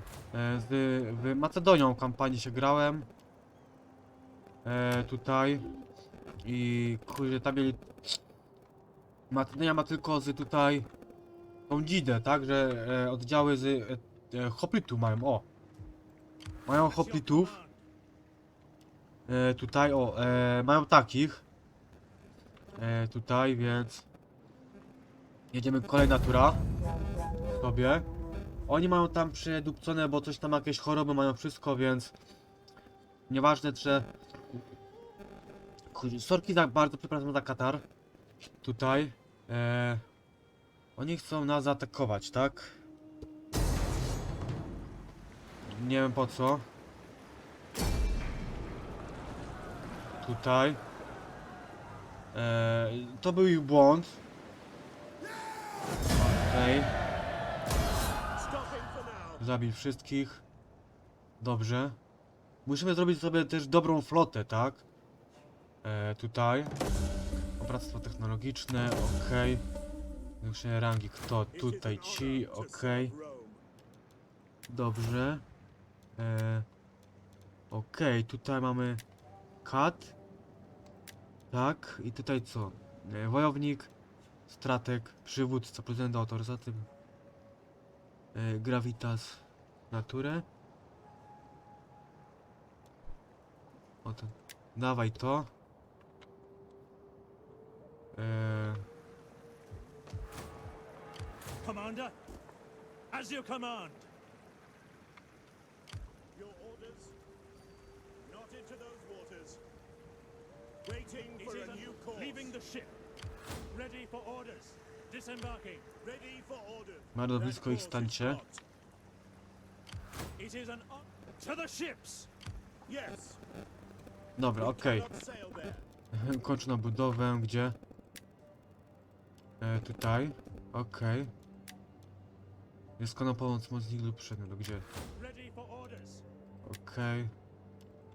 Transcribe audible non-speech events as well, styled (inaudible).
E, z w Macedonią kampanii się grałem. E, tutaj. I kurde, tam mieli... Macedonia ma tylko z tutaj... Tą dzidę, tak? Że e, oddziały z e, e, hoplitu mają, o. Mają hoplitów. E, tutaj, o, e, mają takich. E, tutaj, więc... Jedziemy kolejna tura. Sobie. Oni mają tam przedupcone, bo coś tam jakieś choroby mają wszystko, więc... Nieważne. Kurde, Sorki za bardzo, przepraszam za Katar. Tutaj. E, oni chcą nas zaatakować, tak? Nie wiem po co. Tutaj. Eee, to był ich błąd. Okej. Zabić wszystkich. Dobrze. Musimy zrobić sobie też dobrą flotę, tak? E, tutaj. Opractwo technologiczne, ok. Zwiększenie rangi, kto? Tutaj ci, ok. Dobrze. E, ok, tutaj mamy kat. Tak, i tutaj co? E, wojownik, strateg, przywódca, prezydent, autoryzaty. E, gravitas, naturę. Oto. Dawaj to. E, Commander, as you command. Your orders? Not into those waters. Waiting It for a new course. leaving the ship. Ready for orders. Bardzo blisko ich stańcie. Dobra, okej. there. (laughs) Kończę na budowę, gdzie? E, tutaj. Okej. Jest kona pomoc mocnik lub przedmiot, gdzie? Okej.